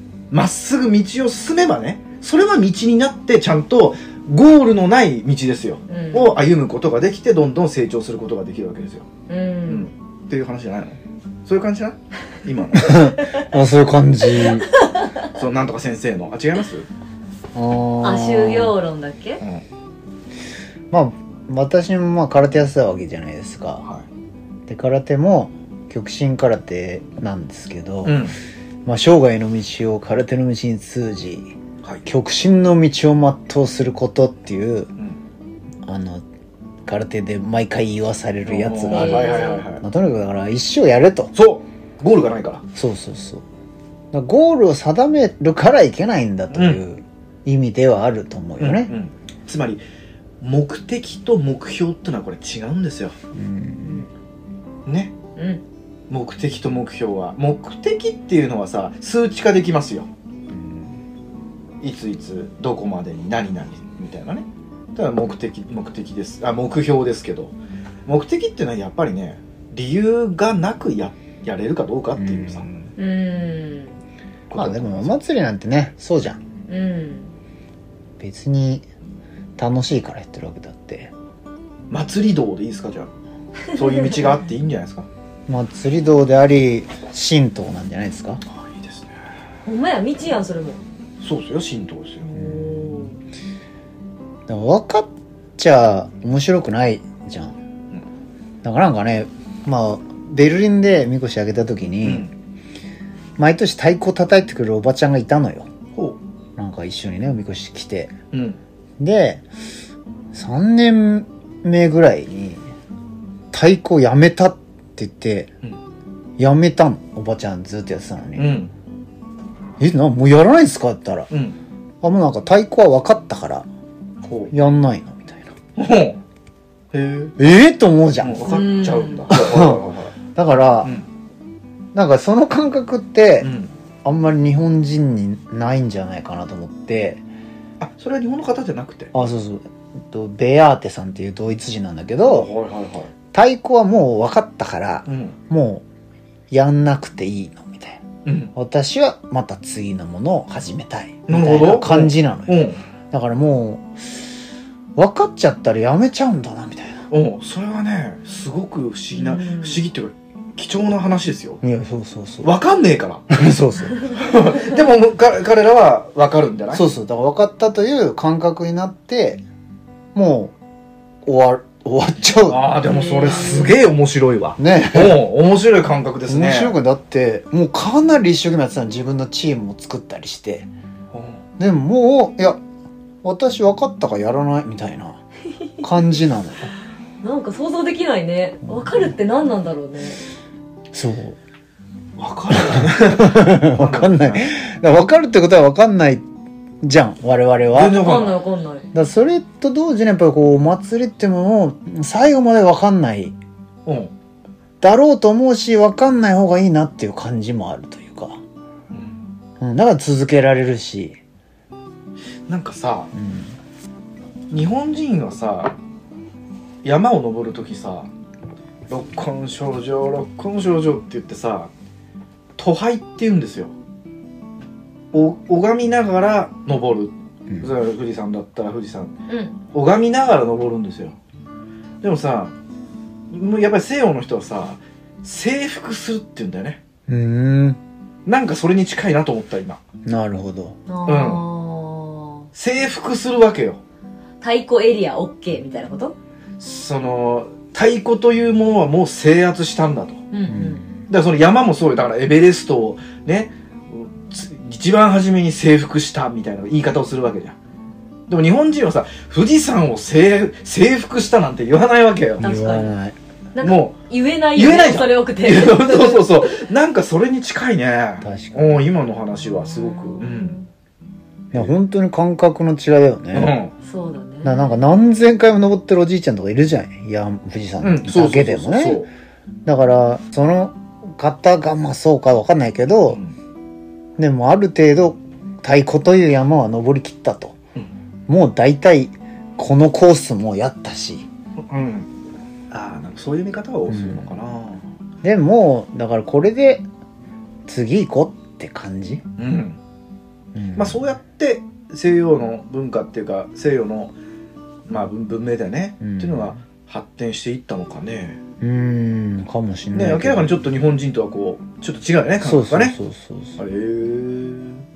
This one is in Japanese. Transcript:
まっすぐ道を進めばねそれは道になってちゃんとゴールのない道ですようん、を歩むことができてどんどん成長することができるわけですよ、ううんん、っていう話じゃないのそういう感じな今の あそういう感じそのなんとか先生のあ違います、うああ修行論だっけんまあ私もまあ空手やってたわけじゃないですかはで空手も極真空手なんですけど、いうんまあ、生涯の道を空手の道に通じはい、極真の道を全うすることっていううん、あの空手で毎回言わされるやつがはあいる、はいはいはいまあ、とにかくだから一生やれとそうゴールがないからそうそうそうだからゴールを定めるからいけないんだという意味ではあると思うよね、うんうんつまり目的と目標ってのはこれ違うんですようんねうん目的と目標は目的っていうのはさ数値化できますようんいついつどこまでに何々みたいなねただ目的目的ですあ目標ですけど目的っていうのはやっぱりね理由がなくややれるかどうかっていうさ、んうーんことまあだでと思もおいます祭りなんてねそうじゃんうん別に楽しいからやってるわけだって祭り道でいいですかじゃあそういう道があっていいんじゃないですか祭り道であり神道なんじゃないですかあ あいいですねほんまや道やんそれもそうですよ神道ですよおでも分かっちゃ面白くないじゃん、だからなんかねまあベルリンでみこしあげた時うに、毎年太鼓叩いてくるおばちゃんがいたのよほなんか一緒にねおみこし来てううんで3年目ぐらいに太鼓やめたって言って、うんやめたのおばちゃんずっとやってたのに「うんえなもうやらないんすか?」って言ったら「うんあもうなんか太鼓は分かったからほうやんないの」みたいなほうへえええと思うじゃん、もう分かっちゃうんだうんだから、うんなんかその感覚って、うんあんまり日本人にないんじゃないかなと思ってあそれは日本の方じゃなくてあそうそうえっとベアーテさんっていうドイツ人なんだけどはいはいは太鼓はもう分かったからいうんもうやんなくていいのみたいなうん私はまた次のものを始めたいみなたるいほどな感じなのうよんだからもう分かっちゃったらやめちゃうんだなみたいなうんそれはねすごく不思議な、うん不思議っていうか貴重な話ですよいやそうそうそう分かんねえか そうそうらでもか彼らは分かるんじゃないそうそうだから分かったという感覚になってもう終わ終わっちゃうああでもそれすげえ面白いわねうん面白い感覚ですね面白くだってもうかなり一生懸命やってたの自分のチームを作ったりしてうんでももういや私分かったからやらないみたいな感じなのなんか想像できないねわかるって何なんだろうねそう 分かるよね分かんないだから分かるってことは分かんないじゃん我々は全然だかわ分かかんんなないいわかんないらそれと同時にやっぱりこうお祭りってものを最後まで分かんないうんだろうと思うし分かんない方がいいなっていう感じもあるというか、うんうん、だから続けられるし、なんかさうん、日本人はさ山を登る時さ「六根症状六根症状」って言ってさ「徒拝」って言うんですよお拝みながら登るうんそれは富士山だったら富士山うん拝みながら登るんですよでもさもうやっぱり西洋の人はさ征服するって言うんだよねうーんなんかそれに近いなと思った今なるほどああ征服するわけよ太鼓エリア OK みたいなことその太鼓というものはもう制圧したんだとうんううんんだからその山もそうよだからエベレストをねつ一番初めに征服したみたいな言い方をするわけじゃんでも日本人はさ富士山を征征服したなんて言わないわけよ確かに言わないなんかも言えないよ言えないねじゃんそれ多くうてそう そうそうなんかそれに近いね確かにうん今の話はすごくうん、いや本当に感覚の違いだようね、ん、そうだねななんか何千回も登ってるおじいちゃんとかいるじゃんいや富士う山ん、そうだそうけそでうもそうね、だからその方がまあそうかわかんないけそうど、んでもある程度太鼓という山は登りきったと、うんもう大体このコースもやったしうん、ああなんかそういう見方をするのかなでもだからこれで次行こうって感じ、うんうんまあ、そうやって西洋の文化っていうか西洋の、まあ、文文明だよね、うんっていうのが発展していったのかねうーんのかもしれないねけど明らかにちょっと日本人とはこうちょっと違うよね感そう覚そがうねそうそうあそうれうん